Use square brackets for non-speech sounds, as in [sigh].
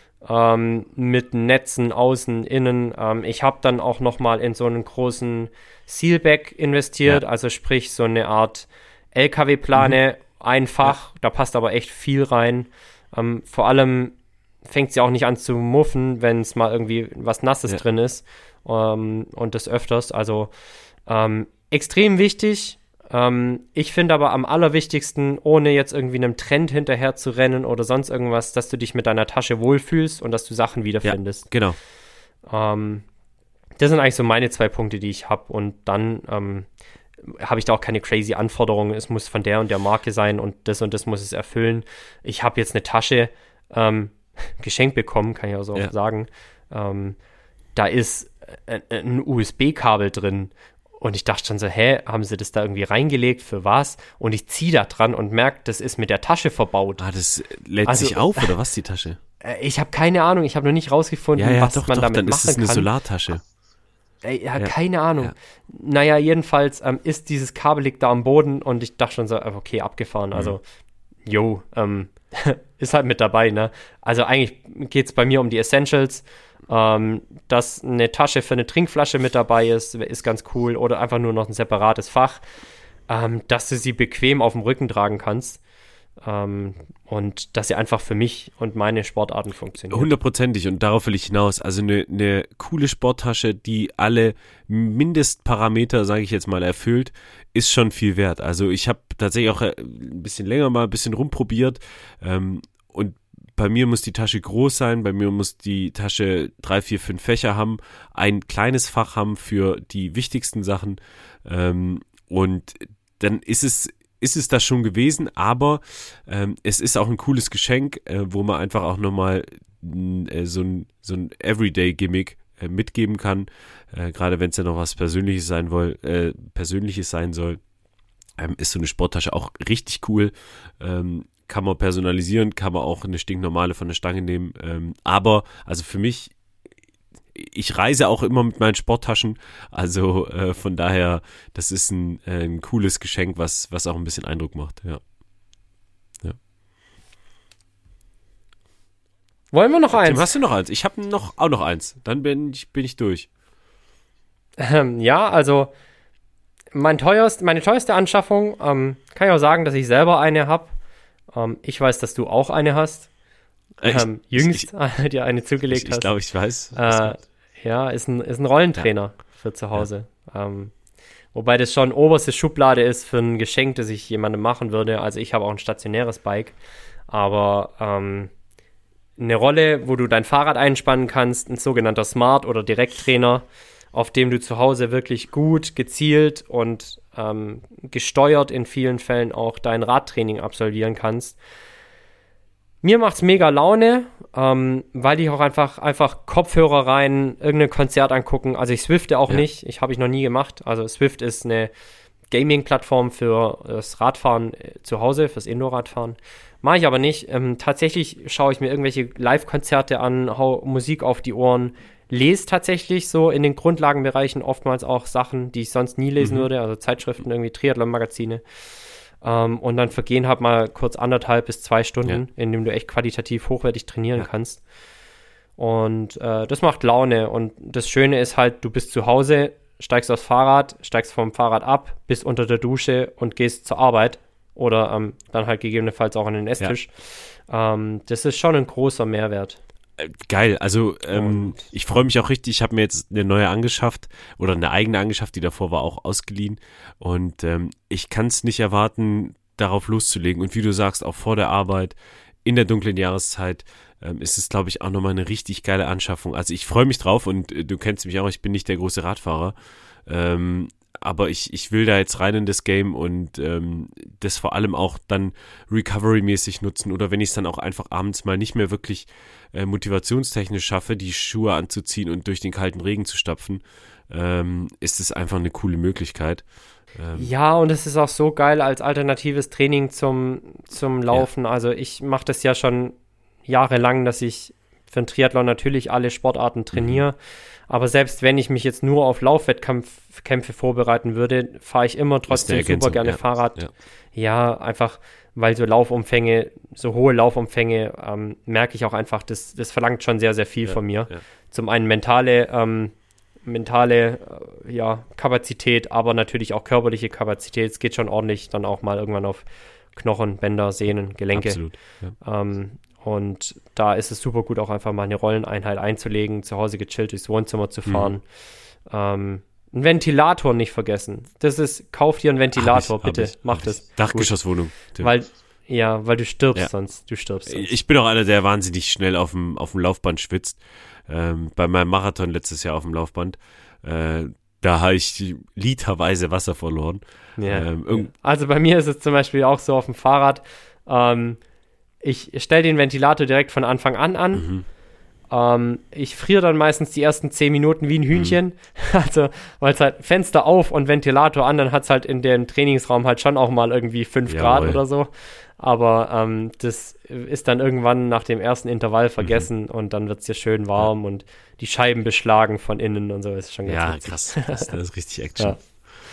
ähm, mit Netzen außen, innen. Ähm, ich habe dann auch noch mal in so einen großen Sealback investiert, ja. also sprich so eine Art LKW-Plane, mhm. einfach, ja. da passt aber echt viel rein. Ähm, vor allem fängt sie auch nicht an zu muffen, wenn es mal irgendwie was Nasses ja. drin ist ähm, und das öfters. Also ähm, extrem wichtig. Ähm, ich finde aber am allerwichtigsten, ohne jetzt irgendwie einem Trend hinterher zu rennen oder sonst irgendwas, dass du dich mit deiner Tasche wohlfühlst und dass du Sachen wiederfindest. Ja, genau. Ähm, das sind eigentlich so meine zwei Punkte, die ich habe. Und dann ähm, habe ich da auch keine crazy Anforderungen. Es muss von der und der Marke sein und das und das muss es erfüllen. Ich habe jetzt eine Tasche, ähm, [laughs] geschenkt bekommen, kann ich auch so ja. sagen. Ähm, da ist ein, ein USB-Kabel drin Und ich dachte schon so, hä, haben sie das da irgendwie reingelegt, für was? Und ich ziehe da dran und merke, das ist mit der Tasche verbaut. Ah, das lädt also, sich auf, oder was, die Tasche? [laughs] Äh, ich habe keine Ahnung, ich habe noch nicht rausgefunden, ja, ja, was doch, man doch, damit dann machen ist es eine kann. Solartasche. Ey, ja, keine Ahnung. Naja, jedenfalls ähm, ist dieses Kabel liegt da am Boden und ich dachte schon so, äh, okay, abgefahren. Mhm. Also, yo, ähm, [laughs] ist halt mit dabei, ne? Also eigentlich geht es bei mir um die Essentials. Ähm, dass eine Tasche für eine Trinkflasche mit dabei ist, ist ganz cool. Oder einfach nur noch ein separates Fach. Ähm, dass du sie bequem auf dem Rücken tragen kannst. Ähm, und dass sie einfach für mich und meine Sportarten funktioniert. Hundertprozentig und darauf will ich hinaus. Also eine, eine coole Sporttasche, die alle Mindestparameter, sage ich jetzt mal, erfüllt, ist schon viel wert. Also ich habe tatsächlich auch äh, ein bisschen länger mal ein bisschen rumprobiert ähm, und bei mir muss die Tasche groß sein, bei mir muss die Tasche drei, vier, fünf Fächer haben, ein kleines Fach haben für die wichtigsten Sachen ähm, und dann ist es ist es das schon gewesen, aber ähm, es ist auch ein cooles Geschenk, äh, wo man einfach auch nochmal äh, so ein, so ein Everyday-Gimmick äh, mitgeben kann, äh, gerade wenn es ja noch was Persönliches sein soll, äh, Persönliches sein soll, ähm, ist so eine Sporttasche auch richtig cool. Ähm, kann man personalisieren, kann man auch eine stinknormale von der Stange nehmen. Ähm, aber, also für mich, ich reise auch immer mit meinen Sporttaschen. Also äh, von daher, das ist ein, äh, ein cooles Geschenk, was, was auch ein bisschen Eindruck macht, ja. ja. Wollen wir noch Tim, eins? hast du noch eins? Ich habe noch, auch noch eins. Dann bin ich, bin ich durch. Ähm, ja, also mein teuerst, meine teuerste Anschaffung, ähm, kann ich auch sagen, dass ich selber eine habe. Ähm, ich weiß, dass du auch eine hast. Äh, ich- Ähm, jüngst dir [laughs] eine zugelegt Ich, ich hast. glaube, ich weiß. Äh, ja, ist ein, ist ein Rollentrainer für zu Hause. Ähm, wobei das schon oberste Schublade ist für ein Geschenk, das ich jemandem machen würde. Also ich habe auch ein stationäres Bike. Aber ähm, eine Rolle, wo du dein Fahrrad einspannen kannst, ein sogenannter Smart- oder Direkttrainer, auf dem du zu Hause wirklich gut, gezielt und ähm, gesteuert in vielen Fällen auch dein Radtraining absolvieren kannst. Mir macht's mega Laune, ähm, weil ich auch einfach, einfach Kopfhörer rein, irgendein Konzert angucken. Also ich Swifte auch Ja. nicht. Ich habe ich noch nie gemacht. Also Swift ist eine Gaming-Plattform für das Radfahren äh, zu Hause, fürs Indoor-Radfahren. Mache ich aber nicht. Ähm, tatsächlich schaue ich mir irgendwelche Live-Konzerte an, hau Musik auf die Ohren, lese tatsächlich so in den Grundlagenbereichen oftmals auch Sachen, die ich sonst nie lesen Mhm. würde, also Zeitschriften, irgendwie Triathlon-Magazine. Ähm, und dann vergehen halt mal kurz anderthalb bis zwei Stunden, in dem du echt qualitativ hochwertig trainieren Ja. kannst. Und äh, das macht Laune. Und das Schöne ist halt, du bist zu Hause, steigst aufs Fahrrad, steigst vom Fahrrad ab, bist unter der Dusche und gehst zur Arbeit. Oder ähm, dann halt gegebenenfalls auch an den Esstisch. Ähm, das ist schon ein großer Mehrwert. Geil, also ähm, ich freue mich auch richtig. Ich habe mir jetzt eine neue angeschafft oder eine eigene angeschafft, die davor war auch ausgeliehen. Und ähm, ich kann es nicht erwarten, darauf loszulegen. Und wie du sagst, auch vor der Arbeit, in der dunklen Jahreszeit, ähm, ist es, glaube ich, auch nochmal eine richtig geile Anschaffung. Also ich freue mich drauf und äh, du kennst mich auch, ich bin nicht der große Radfahrer. Ähm, aber ich, ich will da jetzt rein in das Game und ähm, das vor allem auch dann recovery-mäßig nutzen oder wenn ich es dann auch einfach abends mal nicht mehr wirklich äh, motivationstechnisch schaffe, die Schuhe anzuziehen und durch den kalten Regen zu stapfen, ähm, ist es einfach eine coole Möglichkeit. Ähm, Ja, und es ist auch so geil als alternatives Training zum, zum Laufen. Also ich mache das ja schon jahrelang, dass ich für den Triathlon natürlich alle Sportarten trainiere. Mhm. Aber selbst wenn ich mich jetzt nur auf Laufwettkämpfe vorbereiten würde, fahre ich immer trotzdem super gerne ja. Fahrrad. Ja. Ja, einfach, weil so Laufumfänge, so hohe Laufumfänge, ähm, merke ich auch einfach, das, das verlangt schon sehr, sehr viel Ja, von mir. ja. Zum einen mentale, ähm, mentale äh, ja, Kapazität, aber natürlich auch körperliche Kapazität. Es geht schon ordentlich dann auch mal irgendwann auf Knochen, Bänder, Sehnen, Gelenke. Absolut. Ja. Ähm, und da ist es super gut, auch einfach mal eine Rolleneinheit einzulegen, zu Hause gechillt durchs Wohnzimmer Mhm. zu fahren. Ähm, einen Ventilator nicht vergessen. Das ist, kauf dir einen Ventilator, ich, bitte, ich, mach das. Dachgeschosswohnung. Tim. Weil, ja, weil du stirbst Ja. sonst. Du stirbst sonst. Ich bin auch einer, der wahnsinnig schnell auf dem, auf dem Laufband schwitzt. Ähm, bei meinem Marathon letztes Jahr auf dem Laufband, äh, da habe ich literweise Wasser verloren. Ja. Ähm, Also bei mir ist es zum Beispiel auch so auf dem Fahrrad. Ähm, ich stelle den Ventilator direkt von Anfang an an. Mhm. Ähm, ich friere dann meistens die ersten zehn Minuten wie ein Hühnchen. Mhm. [laughs] Also, weil es halt Fenster auf und Ventilator an, dann hat es halt in dem Trainingsraum halt schon auch mal irgendwie fünf Grad oder so. Aber ähm, das ist dann irgendwann nach dem ersten Intervall vergessen mhm. und dann wird es hier schön warm ja. und die Scheiben beschlagen von innen und so. ist schon ganz Ja, witzig. krass. Das, das ist richtig [laughs] Action. Ja.